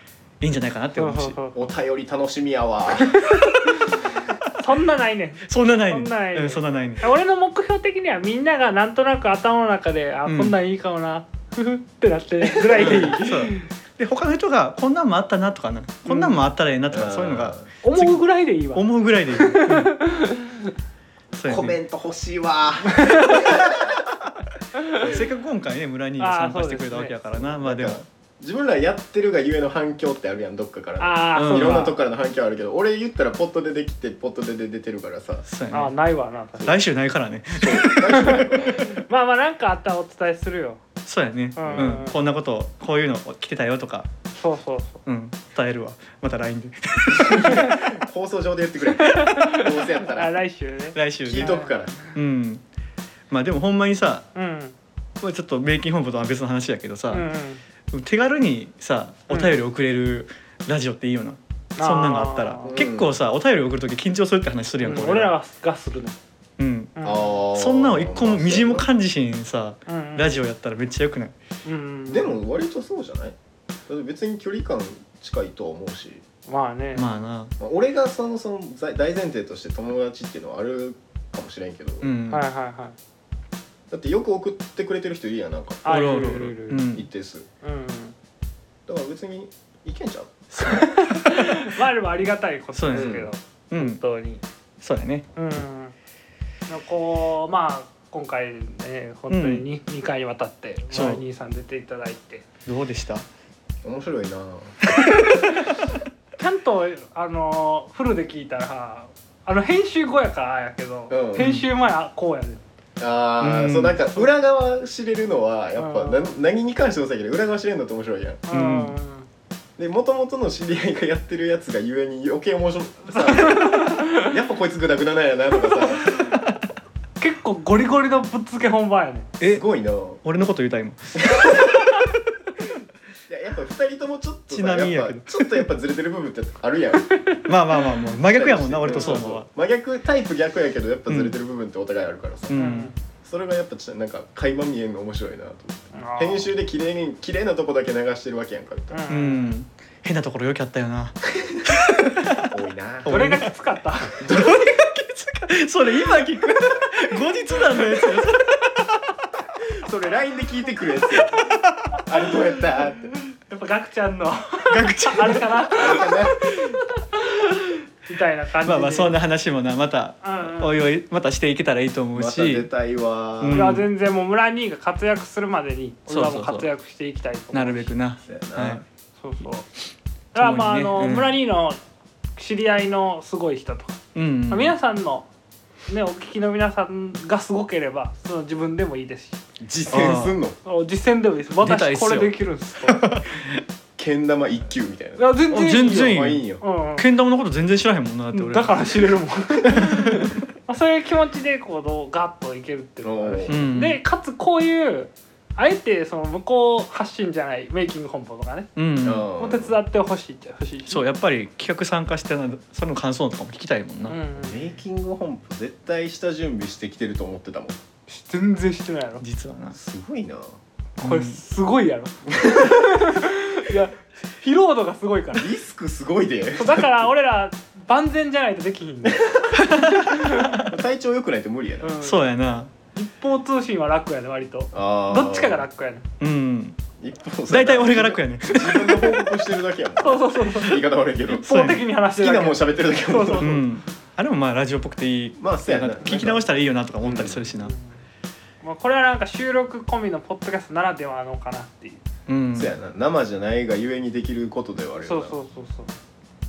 いんじゃないかなってそ思ううしそうそうお便り楽しみやわそんなないねんそんなないねそんなないねうんそんなないね俺の目標的にはみんながなんとなく頭の中であ、うんこんなんいいかもなふふってなってるぐらいでいい そうで他の人がこんなんもあったなとかなこんなんもあったらええなとか、 そういうのが思うぐらいでいいわ思うぐらいでいい、うん そううんやコメねント欲しいわせっかく今回ね村にあー参加してくれたわけやからなまあでも自分らやってるがゆえの反響ってあるやんどっかからああ、うんそういかろんなとこからの反響あるけど俺言ったらポットでできてポットでで出てるからさそうあやあねないわな確かに来週ないからねまあまあなんかあったらお伝えするよそうやね、ううんんこんなことこういうの来てたよとか、そうそうそううん、伝えるわまた LINE で放送上で言ってく れどうせやったあら来週ね来週聞いねとくからうんまあでもほんまにさうんこれちょっとメイキング本部とは別の話やけうどんうさ、ん手軽にさお便り送れるラジオっていいよな、そんなんがあったらあー結構さお便り送る時緊張するって話するやんか俺らははがするねうんうあんーそんなの一個もみじんも感じしんさうんうんラジオやったらめっちゃよくないうんうんでも割とそうじゃないだって別に距離感近いとは思うし、まあねまあなまあ、俺がそのその在大前提として友達っていうのはあるかもしれんけど、うんはいはいはいだってよく送ってくれてる人いるやんなんかあおるおいるるおいるいるるう一ん定数うんうんだから別にいけんじゃんまあでもありがたいことですけどう本ん当にそうやねうんなんかこうまあ今回ね本当に 2, 回にわたってそう前兄さん出ていただいてどうでした面 白いなぁちゃんとあのフルで聞いたらあの編集後やからやけど、うん編集前はこうやで、あー、うんそうなんか裏側知れるのはやっぱなうん何に関してもそうやけど裏側知れるのって面白いやんううんんで元々の知り合いがやってるやつがゆえに余計面白い さやっぱこいつグダグダなんやなとかさ結構ゴリゴリのぶっつけ本番やねすえごいなぁ俺のこと言うた今いややっぱ二人ともちょっとさちなみにややっけぱどちょっとやっぱずれてる部分ってあるやんまあまあまあまあ真逆やもんな俺とそう思うわ真逆タイプ逆やけどやっぱずれてる部分ってお互いあるからさ、ううんそれがやっぱちょっとなんか垣間見えんの面白いなと思ってあー編集で綺麗に綺麗なとこだけ流してるわけやんかう、うんん変なところよくあったよな多いなどれがきつかった それ今聞く後日談のやつやそれ LINE で聞いてくるやつやあれどうやっ たってやっぱガクちゃんのガクちゃんあれかなあれかなみたいな感じでまあまあそんな話もなまたうんうんおいおいまたしていけたらいいと思うまた出したいわうんいや全然もう村兄が活躍するまでに俺はもう活躍していきたいと思なうるべくなそうやなはいそうそうだからまああの、共にねうん村兄の知り合いのすごい人とか、うんまあ皆さんのねお聞きの皆さんがすごければその自分でもいいですし実践すんの実践でもいいです出たい私っすよこれできるんですといけん玉一級みたい なや全然いいよ全然いいまあいいんようんけん玉のこと全然知らへんもんなだってうん、俺だから知れるもん まあそういう気持ちでこうどうガッといけるっていうのがあるしおーうんでかつこういうあえてその向こう発信じゃないメイキング本舗とかねうんも手伝ってほしいっちゃほしいしそうやっぱり企画参加してなその感想とかも聞きたいもんな、うんうん、メイキング本舗絶対下準備してきてると思ってたもん全然してないやろ実はなすごいなこれすごいやろいや疲労度がすごいからリスクすごいで そうだから俺ら万全じゃないとできひんね、 体調良くないと無理やな、うん、そうやな一方通信は楽やね割とあーどっちかが楽やねうん一方大体俺が楽やね自分の報告してるだけやもんそうそうそうそう言い方悪いけど好一方的に話してきるだなけもん喋ってるだけやもんそうそううんあれもまあラジオっぽくていいまあそうやななんか聞き直したらいいよなとか思ったりするしなまあ、これはなんか収録込みのポッドキャストならではなのかなっていううんそうやな生じゃないがゆえにできることではあるよそなうそうそうそうだか